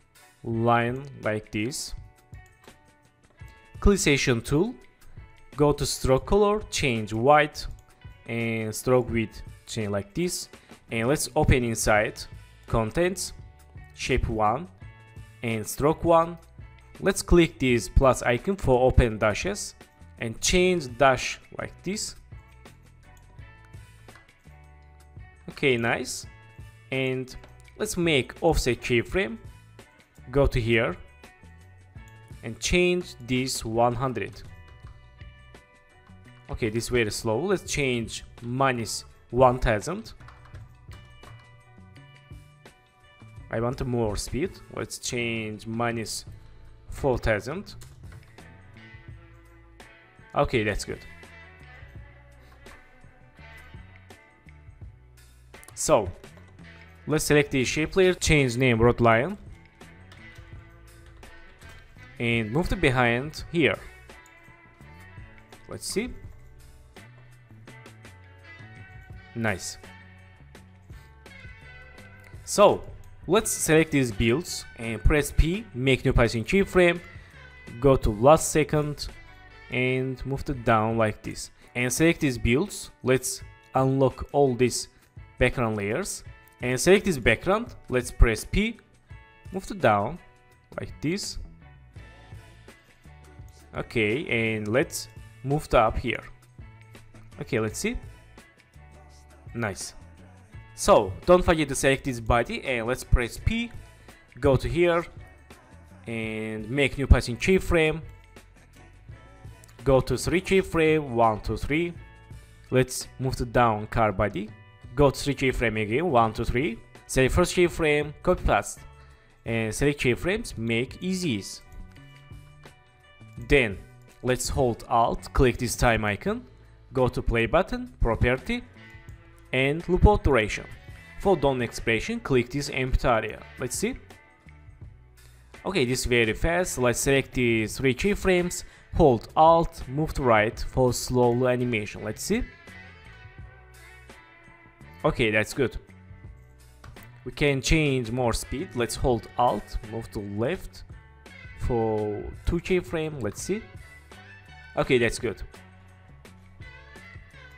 line like this Clisation tool, go to stroke color, change white and stroke width change like this and let's open inside contents, shape 1 and stroke 1. Let's click this plus icon for open dashes and change dash like this. Okay, nice. And let's make offset keyframe. Go to here and change this 100 okay this very slow. Let's change minus 1000 I want more speed. Let's change minus 4000 okay that's good. So let's select the shape layer change name road line and move the behind here. Let's see. Nice. So let's select these builds and press P, make new position keyframe, go to last second and move it down like this. And select these builds. Let's unlock all these background layers and select this background. Let's press P, move it down like this Okay, and let's move up here. Okay, let's see. Nice. So, don't forget to select this body and let's press P, go to here and make new passing keyframe. Go to 3 keyframe, 1, 2, 3. Let's move to down car body. Go to 3 keyframe again, 1, 2, 3. Select first keyframe, copy paste. and select keyframes make easies. Then let's hold alt, click this time icon, go to play button, property and loop duration. For done expression, click this empty area. Let's see. Okay, this is very fast. Let's select these three keyframes, hold alt, move to right for slow animation. Let's see. Okay, that's good. We can change more speed. Let's hold alt, move to left for 2 keyframe. Let's see. Okay, that's good.